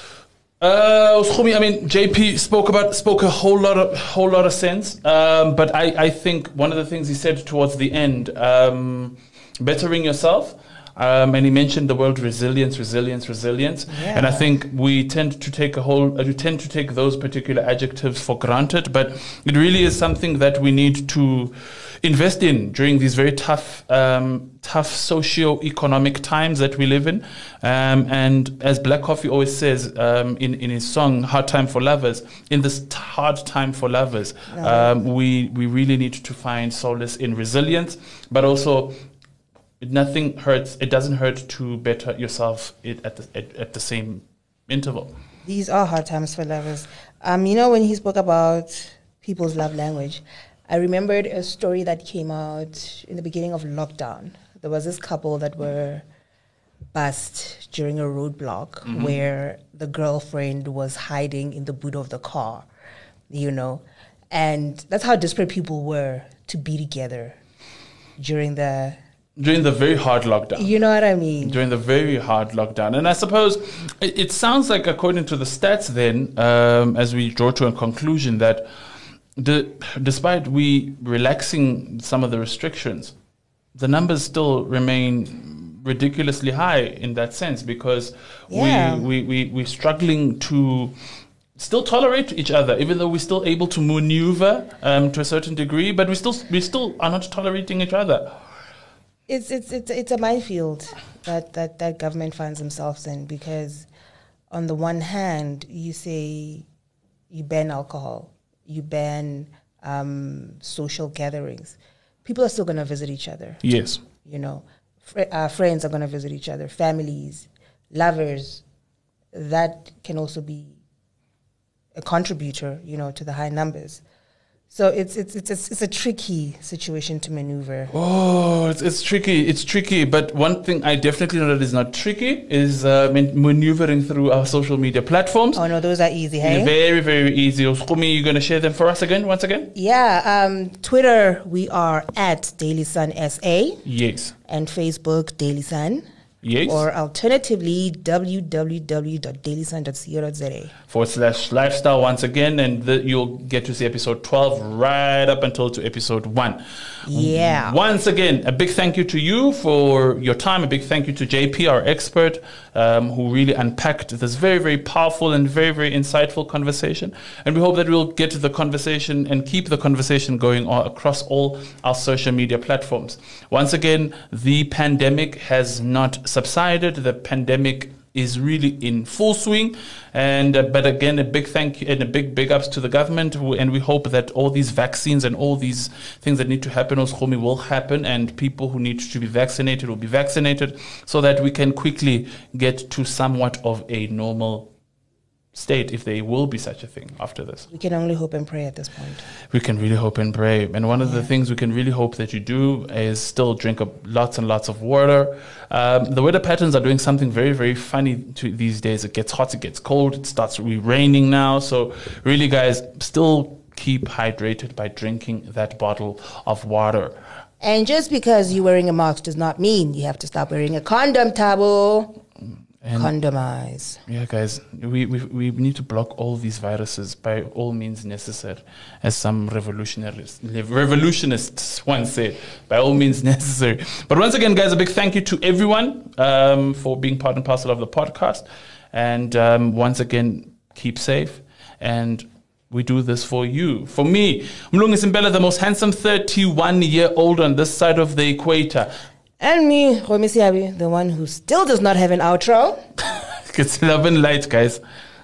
Uh, Schumi, I mean, JP spoke about spoke a whole lot of whole lot of sense. Um, but I, I think one of the things he said towards the end, um, bettering yourself. Um, and he mentioned the word resilience, resilience, resilience. Yeah. And I think we tend to take a whole, uh, we tend to take those particular adjectives for granted, but it really is something that we need to invest in during these very tough, um, tough socio-economic times that we live in. Um, and as Black Coffee always says um, in, in his song, Hard Time for Lovers, in this t- hard time for lovers, um, we, we really need to find solace in resilience, but also nothing hurts. It doesn't hurt to better yourself it, at, the, at, at the same interval. These are hard times for lovers. Um, you know, when he spoke about people's love language, I remembered a story that came out in the beginning of lockdown. There was this couple that were bust during a roadblock where the girlfriend was hiding in the boot of the car, you know, and that's how desperate people were to be together during the, During the very hard lockdown. you know what I mean? during the very hard lockdown. And I suppose it, it sounds like, according to the stats, then, um, as we draw to a conclusion, that the, despite we relaxing some of the restrictions, the numbers still remain ridiculously high in that sense because Yeah. we, we, we, we're struggling to still tolerate each other, even though we're still able to maneuver um, to a certain degree, but we still, we still are not tolerating each other. it's it's it's it's a minefield that that that government finds themselves in because on the one hand you say you ban alcohol you ban um, social gatherings people are still going to visit each other Yes. you know Fr- uh, friends are going to visit each other families lovers that can also be a contributor you know to the high numbers so it's it's it's it's, it's a tricky situation to maneuver Oh, it's, it's tricky. It's tricky. But one thing I definitely know that is not tricky is uh, man- maneuvering through our social media platforms. Oh no, those are easy, hey? Very, very easy. Skumi, you're going to share them for us again, once again? Yeah, um, Twitter, we are at Daily Sun SA Yes. and Facebook, Daily Sun. Yes. Or alternatively, www.dailysun.co.za. Forward slash lifestyle once again. And the, you'll get to see episode 12 right up until to episode 1. Yeah. Once again, a big thank you to you for your time. A big thank you to JP, our expert, um, who really unpacked this very, very powerful and very, very insightful conversation. And we hope that we'll get to the conversation and keep the conversation going all, across all our social media platforms. Once again, the pandemic has not subsided. The pandemic is really in full swing. And uh, but again, a big thank you and a big big ups to the government. And we hope that all these vaccines and all these things that need to happen, Oshomi, will happen, and people who need to be vaccinated will be vaccinated, so that we can quickly get to somewhat of a normal state, if there will be such a thing after this. We can only hope and pray at this point. We can really hope and pray. And one of the things we can really hope that you do is still drink up lots and lots of water. Um, the weather patterns are doing something very, very funny to these days. It gets hot, it gets cold, it starts re- raining now. So, really, guys, still keep hydrated by drinking that bottle of water. And just because you're wearing a mask does not mean you have to stop wearing a condom, Tabo. And Condomize. yeah, guys, we, we we need to block all these viruses by all means necessary, as some revolutionaries revolutionists once said. By all means necessary. But once again, guys, a big thank you to everyone um, for being part and parcel of the podcast. And um, once again, keep safe. And we do this for you. For me, Mlungi Simbela, the most handsome 31 year old on this side of the equator. And me, Romy Siabi, the one who still does not have an outro. It's 11 light, guys.